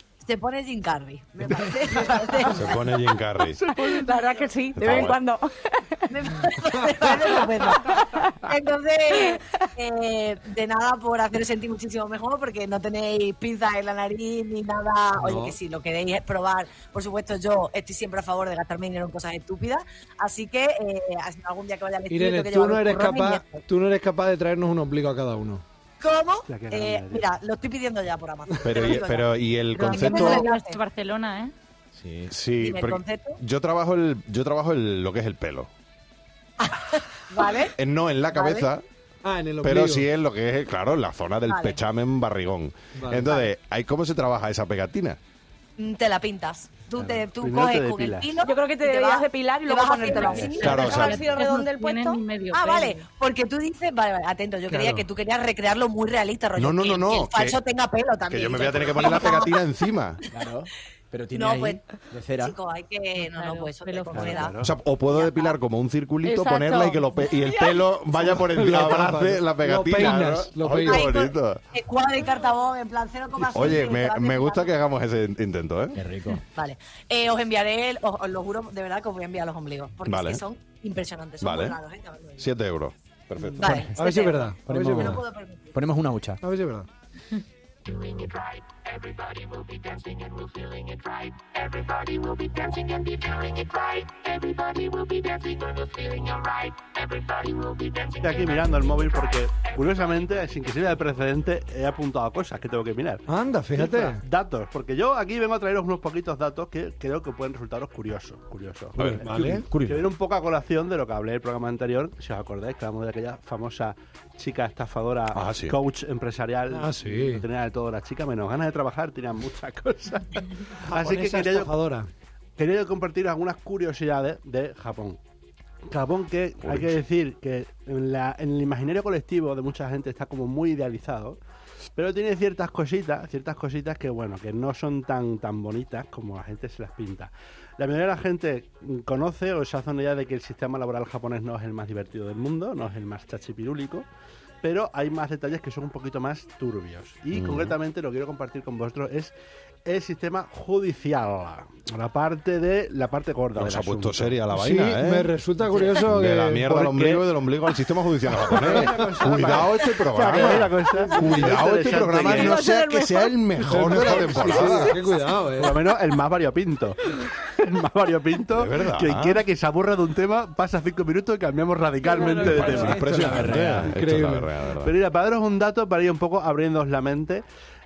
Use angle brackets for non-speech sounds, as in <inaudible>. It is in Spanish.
Se pone Jim Carrey. Me parece, me parece, Se pone Jim <laughs> Carrey. La verdad que sí, de Está vez en bueno. cuando. me parece estupendo. Entonces, eh, de nada por hacer sentir muchísimo mejor, porque no tenéis pinzas en la nariz ni nada. Oye, que si lo queréis probar, por supuesto, yo estoy siempre a favor de gastarme dinero en cosas estúpidas. Así que, eh, algún día que vaya al estudio, tengo Irene, que tú llevar no un eres currón y capaz, esto. tú no eres capaz de traernos un ombligo a cada uno. ¿Cómo? Hostia, qué Eh, grande. mira, lo estoy pidiendo ya por Amazon. Pero, te lo y, digo ya. pero, y el Pero aquí concepto. me Todo la- Lost Barcelona, ¿eh? Sí, Dime, porque ¿concepto? yo trabajo el, yo trabajo el, lo que es el pelo. ¿Vale? Eh, No en la Vale. cabeza, Ah, en el ombligo. pero sí en lo que es, claro, la zona del Vale. pechamen barrigón. Vale. Entonces, ¿hay ¿cómo se trabaja esa pegatina? Mm, te la pintas. Tú, te, tú Primero coges te con el depilas. pino. Yo creo que te y deberías vas- depilar y te luego vas ponértelo haciendo así. Claro, o Dejas sea- así alrededor del Tienes puesto. ni medio Ah, pelo. vale, porque tú dices, vale, vale, atento, yo Claro. creía que tú querías recrearlo muy realista, rollo. No, no, que- no, no, Que el falso que- tenga pelo también. Que yo me voy a tener que poner la <laughs> pegatina encima. Claro. Pero tiene No, ahí pues, de cera. Chico, hay que. No, no, Claro, pues eso te pelo como fino. edad. O sea, o puedo depilar como un circulito, Exacto. ponerla y que lo pe- y el pelo vaya por Lo el abrace tapas, la lo pegatina. ¿no? peinas, lo Ay, qué peinas. Ay, con- bonito. El cuadro de cartabón en plan 0,5. Oye, que me, te vas me gusta que depilando. hagamos ese in- intento, ¿eh? Qué rico. Vale, Eh, os enviaré, el- os, os lo juro, de verdad que os voy a enviar los ombligos, porque Vale. es que son impresionantes, son Vale. muy raros, ¿eh? Ya os lo digo. 7 euros. Perfecto. Vale, A ver si es verdad. A ver si es Me lo verdad. puedo permitir. Ponemos una hucha. A ver si es verdad. Estoy aquí mirando el móvil porque, curiosamente, sin que sirva de precedente, he apuntado cosas que tengo que mirar. Ah, Anda, fíjate. Cifras, Datos, porque yo aquí vengo a traeros unos poquitos datos que creo que pueden resultaros curiosos. Curiosos. A ver, Vale. Que viene un poco a colación de lo que hablé en el programa anterior, si os acordáis, que hablamos de aquella famosa chica estafadora, Ah, sí. coach empresarial. Ah, sí. que Tenía de todo la chica, menos ganas de trabajar, tenía muchas <laughs> cosas. Ah, Así que Japonesa quería yo, estafadora. quería compartir algunas curiosidades de Japón. Japón que hay que decir que en, la- en el imaginario colectivo de mucha gente está como muy idealizado, pero tiene ciertas cositas, ciertas cositas que bueno, que no son tan tan bonitas como la gente se las pinta. La mayoría de la gente mm, conoce o se hace una idea de que el sistema laboral japonés no es el más divertido del mundo, no es el más chachipirúlico, pero hay más detalles que son un poquito más turbios. Y concretamente lo que quiero compartir con vosotros es el sistema judicial, la parte de la parte gorda Nos del ha puesto asunto. seria la Sí, vaina, ¿eh? me resulta curioso que. De la mierda al porque- ombligo y del ombligo al sistema <laughs> judicial japonés. Cuidado este Espera, programa. que hay <laughs> una cosa Cuidado interesante este programa. que- No es. sea que sea el Por mejor de la temporada. qué cuidado, eh. Por lo menos el más variopinto. El más variopinto. De verdad. Quien quiera que se aburra de un tema, pasa cinco minutos y cambiamos radicalmente de Parece tema. Impresionante. Esto es la Increíble. berrea, de verdad. Pero mira, para daros un dato, para ir un poco abriéndoos la mente,